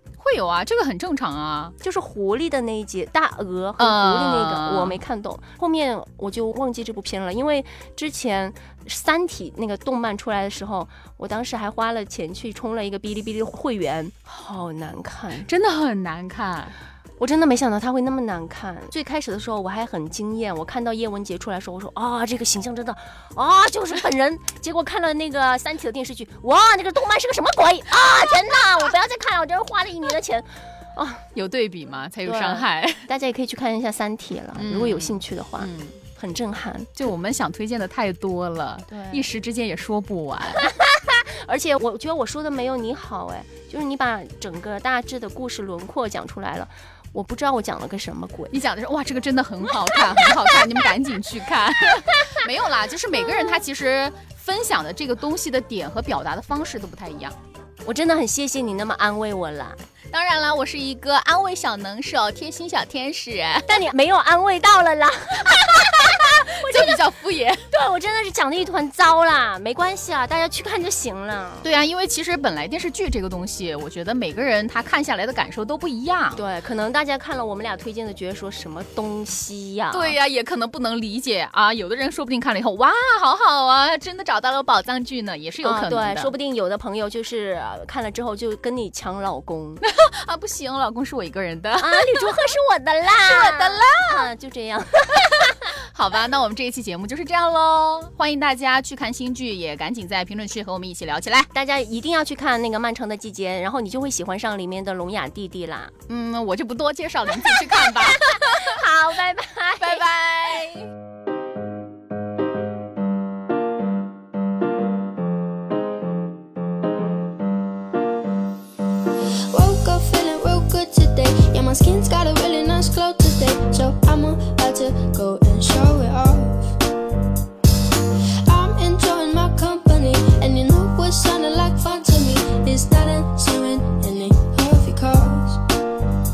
会有啊，这个很正常啊。就是狐狸的那一集，大鹅和狐狸那个，我没看懂。后面我就忘记这部片了，因为之前。三体那个动漫出来的时候，我当时还花了钱去充了一个哔哩哔哩会员，好难看，真的很难看。我真的没想到他会那么难看。最开始的时候我还很惊艳，我看到叶文洁出来说，我说啊，这个形象真的啊，就是本人。结果看了那个三体的电视剧，哇，那个动漫是个什么鬼啊？天哪，我不要再看了，我真是花了一年的钱啊。有对比吗？才有伤害。大家也可以去看一下三体了，如果有兴趣的话。很震撼，就我们想推荐的太多了，对，一时之间也说不完。而且我觉得我说的没有你好哎，就是你把整个大致的故事轮廓讲出来了。我不知道我讲了个什么鬼。你讲的是哇，这个真的很好看，很好看，你们赶紧去看。没有啦，就是每个人他其实分享的这个东西的点和表达的方式都不太一样。我真的很谢谢你那么安慰我了。当然啦，我是一个安慰小能手、贴心小天使，但你没有安慰到了啦。就比较敷衍，对我真的是讲的一团糟啦，没关系啊，大家去看就行了。对啊，因为其实本来电视剧这个东西，我觉得每个人他看下来的感受都不一样。对，可能大家看了我们俩推荐的，觉得说什么东西呀？对呀，也可能不能理解啊。有的人说不定看了以后，哇，好好啊，真的找到了宝藏剧呢，也是有可能的。对，说不定有的朋友就是看了之后就跟你抢老公 啊，不行，老公是我一个人的啊，李竹鹤是我的啦，是我的啦，就这样。好吧，那我们这一期节目就是这样喽。欢迎大家去看新剧，也赶紧在评论区和我们一起聊起来。大家一定要去看那个《漫长的季节》，然后你就会喜欢上里面的聋哑弟弟啦。嗯，我就不多介绍了，你自己去看吧。好，拜拜，拜拜。Skin's got a really nice glow today, so I'm about to go